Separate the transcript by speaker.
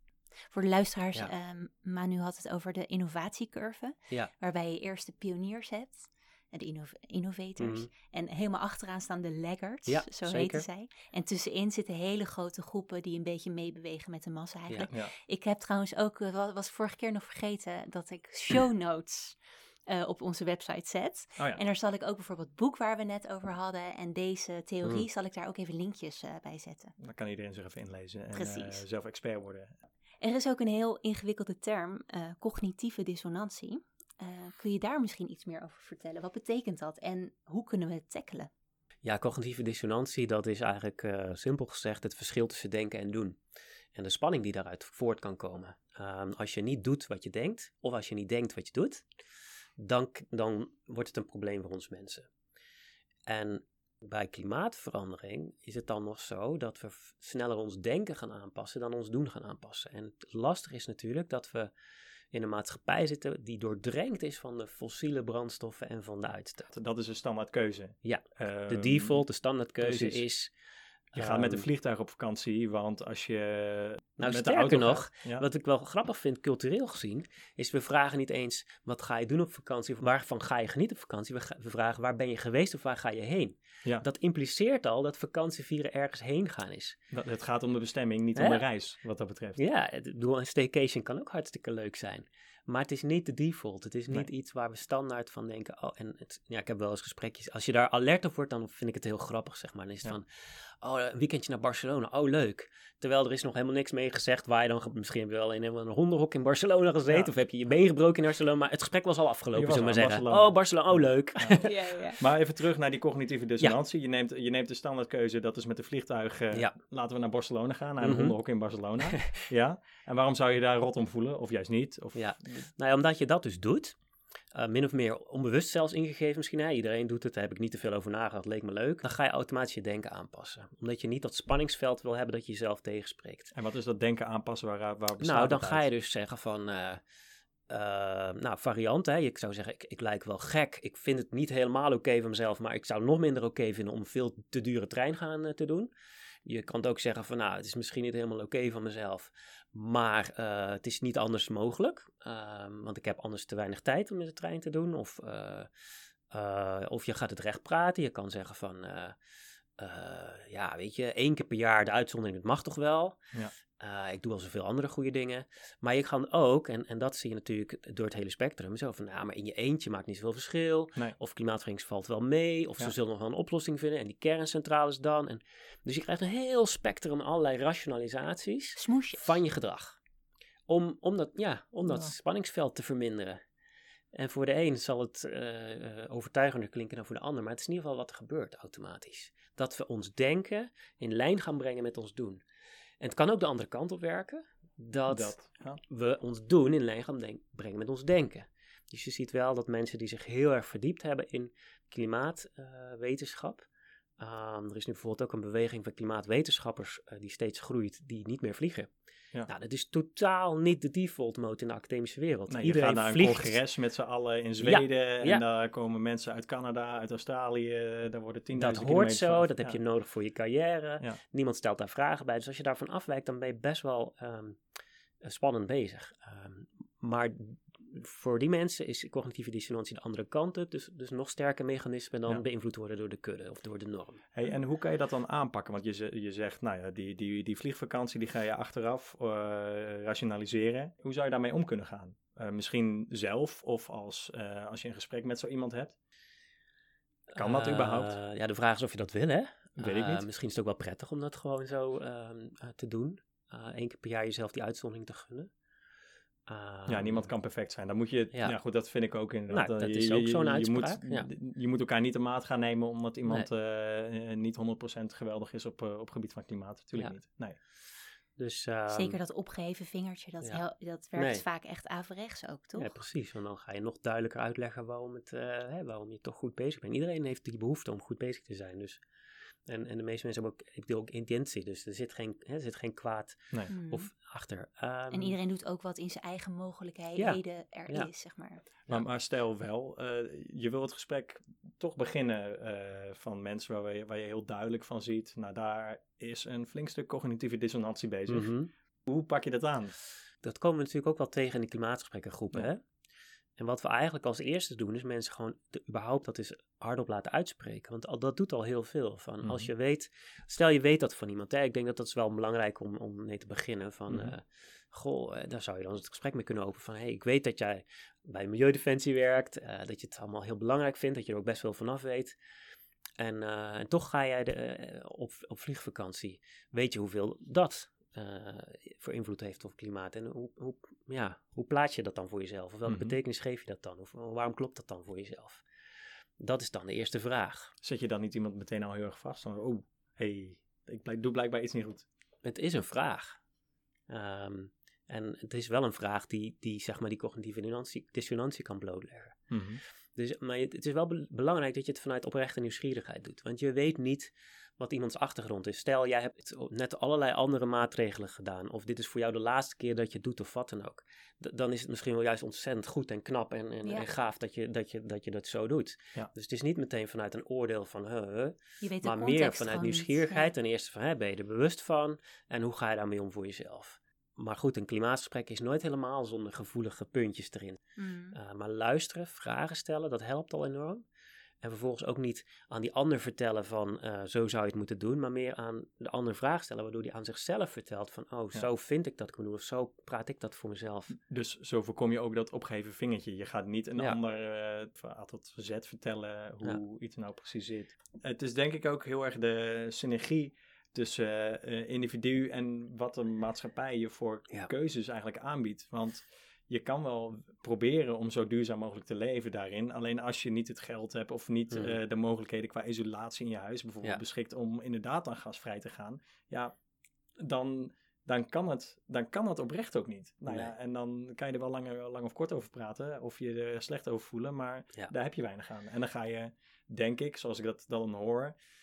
Speaker 1: Voor de luisteraars,
Speaker 2: Ja.
Speaker 1: ehm, Manu had het over de innovatiecurve,
Speaker 2: Ja.
Speaker 1: waarbij je eerst de pioniers hebt. de innov- innovators.
Speaker 2: Mhm.
Speaker 1: En helemaal achteraan staan de laggards,
Speaker 2: Ja,
Speaker 1: zo
Speaker 2: zeker.
Speaker 1: heten zij. En tussenin zitten hele grote groepen die een beetje meebewegen met de massa eigenlijk.
Speaker 3: Ja.
Speaker 1: Ik heb trouwens ook, eh, wa- was vorige keer nog vergeten, dat ik show notes eh, op onze website zet.
Speaker 3: Oh ja.
Speaker 1: En daar zal ik ook bijvoorbeeld het boek waar we net over hadden en deze theorie,
Speaker 2: Mm.
Speaker 1: zal ik daar ook even linkjes eh, bij zetten.
Speaker 3: Dan kan iedereen zich even inlezen en eh, zelf expert worden.
Speaker 1: Er is ook een heel ingewikkelde term, eh, cognitieve dissonantie. Eh, kun je daar misschien iets meer over vertellen? Wat betekent dat en hoe kunnen we het tackelen?
Speaker 2: Ja, cognitieve dissonantie, dat is eigenlijk eh, simpel gezegd het verschil tussen denken en doen. En de spanning die daaruit voort kan komen. Ehm, als je niet doet wat je denkt, of als je niet denkt wat je doet, dan, dan wordt het een probleem voor ons mensen. En bij klimaatverandering is het dan nog zo dat we sneller ons denken gaan aanpassen dan ons doen gaan aanpassen. En het lastige is natuurlijk dat we in een maatschappij zitten die doordrenkt is van de fossiele brandstoffen en van de uitstoot.
Speaker 3: Dat is een standaard keuze.
Speaker 2: Ja, De
Speaker 3: Ehm,
Speaker 2: default, de standaardkeuze
Speaker 3: precies.
Speaker 2: is.
Speaker 3: Je gaat met een
Speaker 2: ehm,
Speaker 3: vliegtuig op vakantie, want als je
Speaker 2: Nou,
Speaker 3: met de auto
Speaker 2: nog,
Speaker 3: gaat- ja,
Speaker 2: Wat ik wel grappig vind, cultureel gezien, is we vragen niet eens wat ga je doen op vakantie, of waarvan ga je genieten op vakantie. We, vragen waar ben je geweest of waar ga je heen.
Speaker 3: ja,
Speaker 2: Dat impliceert al dat vakantievieren ergens heen gaan is.
Speaker 3: dat, het gaat om de bestemming, niet om de reis, wat dat betreft.
Speaker 2: Ja, ik bedoel, een staycation kan ook hartstikke leuk zijn. Maar het is niet de default. Het is niet
Speaker 3: Nee.
Speaker 2: iets waar we standaard van denken. Oh, en het, ja, ik heb wel eens gesprekjes. Als je daar alert op wordt, dan vind ik het heel grappig, zeg maar. Dan is het
Speaker 3: Ja.
Speaker 2: van, oh, een weekendje naar Barcelona. Oh, leuk. Terwijl er is nog helemaal niks mee gezegd waar je dan... Misschien heb je wel in een hondenhok in Barcelona gezeten.
Speaker 3: Ja.
Speaker 2: Of heb je je been gebroken in Barcelona. Maar het gesprek was al afgelopen, zullen we maar zeggen.
Speaker 3: Barcelona.
Speaker 2: Oh, Barcelona. Oh, leuk.
Speaker 1: Ja, ja.
Speaker 3: Maar even terug naar die cognitieve dissonantie. Je, neemt, je neemt de standaardkeuze, dat is met een vliegtuig, eh,
Speaker 2: Ja.
Speaker 3: laten we naar Barcelona gaan, naar een
Speaker 2: Mhm.
Speaker 3: hondenhok in Barcelona. ja. En waarom zou je daar rot om voelen, of juist niet? Of,
Speaker 2: Ja, nou ja, omdat je dat dus doet, eh, min of meer onbewust zelfs ingegeven misschien, hè, iedereen doet het, daar heb ik niet te veel over nagedacht, leek me leuk, dan ga je automatisch je denken aanpassen. Omdat je niet dat spanningsveld wil hebben dat je jezelf tegenspreekt.
Speaker 3: En wat is dat denken aanpassen, waar, waar
Speaker 2: Nou, dan ga je dus zeggen van, eh, nou, variant, hè. Ik zou zeggen, ik, ik lijk wel gek. Ik vind het niet helemaal oké van mezelf, maar ik zou nog minder oké vinden om veel te dure trein gaan te doen. Je kan het ook zeggen van, nou, het is misschien niet helemaal oké van mezelf, maar eh, het is niet anders mogelijk. Ehm, want ik heb anders te weinig tijd om met de trein te doen. Of, eh, eh, of je gaat het recht praten. Je kan zeggen van, ja, weet je, één keer per jaar de uitzondering, dat mag toch wel.
Speaker 3: Ja.
Speaker 2: Eh, ik doe al zoveel andere goede dingen. Maar je kan ook, en, en dat zie je natuurlijk door het hele spectrum, zo van, ja, maar in je eentje maakt niet zoveel verschil.
Speaker 3: Nee.
Speaker 2: Of klimaatverandering valt wel mee. Of
Speaker 3: Ja.
Speaker 2: ze zullen nog wel een oplossing vinden. En die kerncentrales dan. En, dus je krijgt een heel spectrum allerlei rationalisaties
Speaker 1: Smoesjes.
Speaker 2: van je gedrag. Om, om dat, ja, om dat
Speaker 3: Ja.
Speaker 2: spanningsveld te verminderen. En voor de een zal het eh, eh, overtuigender klinken dan voor de ander. Maar het is in ieder geval wat er gebeurt automatisch. Dat we ons denken in lijn gaan brengen met ons doen. En het kan ook de andere kant op werken. Dat,
Speaker 3: dat. Ja.
Speaker 2: we ons doen in lijn brengen met ons denken. Dus je ziet wel dat mensen die zich heel erg verdiept hebben in klimaatwetenschap. Ehm, er is nu bijvoorbeeld ook een beweging van klimaatwetenschappers eh, die steeds groeit, die niet meer vliegen.
Speaker 3: Ja.
Speaker 2: Nou, dat is totaal niet de default mode in de academische wereld.
Speaker 3: Nee, je
Speaker 2: Iedereen
Speaker 3: gaat naar een
Speaker 2: vliegt.
Speaker 3: congres met z'n allen in Zweden. En
Speaker 2: ja.
Speaker 3: daar komen mensen uit Canada, uit Australië. Daar worden 10.000
Speaker 2: Dat hoort zo,
Speaker 3: vanaf.
Speaker 2: dat heb je nodig voor je carrière. Niemand stelt daar vragen bij. Dus als je daarvan afwijkt, dan ben je best wel ehm, eh, spannend bezig. Ehm, maar voor die mensen is cognitieve dissonantie de andere kant op. Dus, dus nog sterker mechanismen dan
Speaker 3: Ja.
Speaker 2: beïnvloed worden door de kudde of door de norm.
Speaker 3: Hey, en hoe kan je dat dan aanpakken? Want je, je zegt, nou ja, die, die, die vliegvakantie die ga je achteraf eh, rationaliseren. Hoe zou je daarmee om kunnen gaan? Eh, misschien zelf of als, eh, als je een gesprek met zo iemand hebt? Kan dat überhaupt?
Speaker 2: Ja, de vraag is of je dat wil, hè?
Speaker 3: Weet ik niet.
Speaker 2: Misschien is het ook wel prettig om dat gewoon zo ehm, eh, te doen. Eén keer per jaar jezelf die uitzondering te gunnen.
Speaker 3: Ja,
Speaker 2: Ehm,
Speaker 3: niemand kan perfect zijn. Dan moet je, ja.
Speaker 2: ja.
Speaker 3: goed, dat vind ik ook inderdaad.
Speaker 2: Nou, dat
Speaker 3: je-
Speaker 2: is
Speaker 3: je-
Speaker 2: ook zo'n
Speaker 3: je,
Speaker 2: uitspraak,
Speaker 3: moet,
Speaker 2: ja.
Speaker 3: je moet elkaar niet de maat gaan nemen omdat iemand eh, eh, niet 100% geweldig is op, eh, op gebied van klimaat. Natuurlijk
Speaker 2: Ja.
Speaker 3: niet. Nee.
Speaker 2: Dus, ehm,
Speaker 1: Zeker dat opgeheven vingertje, dat, hel- dat werkt
Speaker 2: Nee.
Speaker 1: vaak echt averechts ook, toch?
Speaker 2: Ja, precies. Want dan ga je nog duidelijker uitleggen waarom, het, eh, hè, waarom je toch goed bezig bent. Iedereen heeft die behoefte om goed bezig te zijn. Dus, en, en de meeste mensen hebben ook, ik bedoel, ook intentie. Dus er zit geen, hè, er zit geen kwaad
Speaker 3: nee.
Speaker 1: Hmm.
Speaker 2: of achter. Ehm,
Speaker 1: en iedereen doet ook wat in zijn eigen mogelijkheden er
Speaker 2: Ja.
Speaker 1: is, zeg maar.
Speaker 3: Maar, maar stel wel, eh, je wil het gesprek toch beginnen eh, van mensen waar je, waar je heel duidelijk van ziet. Nou, daar is een flink stuk cognitieve dissonantie bezig.
Speaker 2: mhm.
Speaker 3: Hoe pak je dat aan?
Speaker 2: Dat komen we natuurlijk ook wel tegen in de klimaatgesprekkengroepen.
Speaker 3: Ja.
Speaker 2: Hè? En wat we eigenlijk als eerste doen, is mensen gewoon de, überhaupt dat is hardop laten uitspreken. Want al, dat doet al heel veel. Van als
Speaker 3: Mhm.
Speaker 2: je weet, stel je weet dat van iemand. Hè? Ik denk dat dat is wel belangrijk om, om mee te beginnen. Van,
Speaker 3: Mhm.
Speaker 2: eh, goh, eh, daar zou je dan het gesprek mee kunnen openen. Van, hey, ik weet dat jij bij Milieudefensie werkt. eh, dat je het allemaal heel belangrijk vindt. Dat je er ook best wel vanaf weet. En, en toch ga jij de, op, op vliegvakantie. Weet je hoeveel dat eh, voor invloed heeft op het klimaat? En hoe, hoe, ja, hoe plaats je dat dan voor jezelf? Of welke
Speaker 3: Mhm.
Speaker 2: betekenis geef je dat dan? Of waarom klopt dat dan voor jezelf? Dat is dan de eerste vraag.
Speaker 3: Zet je dan niet iemand meteen al heel erg vast? Van, oh, hey, ik doe blijkbaar iets niet goed.
Speaker 2: Het is een vraag. Ehm, en het is wel een vraag die, die, zeg maar, die cognitieve dissonantie, kan blootleggen. Dus, maar het het is wel be- belangrijk dat je het vanuit oprechte nieuwsgierigheid doet. Want je weet niet wat iemands achtergrond is. Stel, jij hebt net allerlei andere maatregelen gedaan. Of dit is voor jou de laatste keer dat je het doet of wat dan ook. D- dan is het misschien wel juist ontzettend goed en knap en, en,
Speaker 1: Ja.
Speaker 2: en gaaf dat je, dat, je, dat je dat zo doet.
Speaker 3: Ja.
Speaker 2: Dus het is niet meteen vanuit een oordeel van... huh, huh,
Speaker 1: Je weet de
Speaker 2: maar meer vanuit nieuwsgierigheid.
Speaker 1: Ja.
Speaker 2: Ten eerste van, hè, ben je er bewust van? En hoe ga je daarmee om voor jezelf? Maar goed, een klimaatgesprek is nooit helemaal zonder gevoelige puntjes erin.
Speaker 1: Mm.
Speaker 2: Uh, maar luisteren, vragen stellen, dat helpt al enorm. En vervolgens ook niet aan die ander vertellen van uh, zo zou je het moeten doen, maar meer aan de ander vraag stellen, waardoor die aan zichzelf vertelt van oh,
Speaker 3: Ja.
Speaker 2: zo vind ik dat ik doen of zo praat ik dat voor mezelf.
Speaker 3: Dus zo voorkom je ook dat opgeven vingertje. Je gaat niet een
Speaker 2: Ja.
Speaker 3: ander eh, van A tot Z vertellen hoe
Speaker 2: Ja.
Speaker 3: iets nou precies zit. Het is denk ik ook heel erg de synergie tussen eh, individu en wat de maatschappij je voor keuzes eigenlijk aanbiedt. Want je kan wel proberen om zo duurzaam mogelijk te leven daarin. Alleen als je niet het geld hebt of niet
Speaker 2: Mhm.
Speaker 3: eh, de mogelijkheden qua isolatie in je huis bijvoorbeeld
Speaker 2: Ja.
Speaker 3: beschikt om inderdaad aan gasvrij te gaan. Ja, dan, dan, kan het, dan kan het oprecht ook niet. Nou ja, en dan kan je er wel langer, lang of kort over praten of je er slecht over voelen, maar
Speaker 2: Ja.
Speaker 3: daar heb je weinig aan. En dan ga je, denk ik, zoals ik dat dan hoor,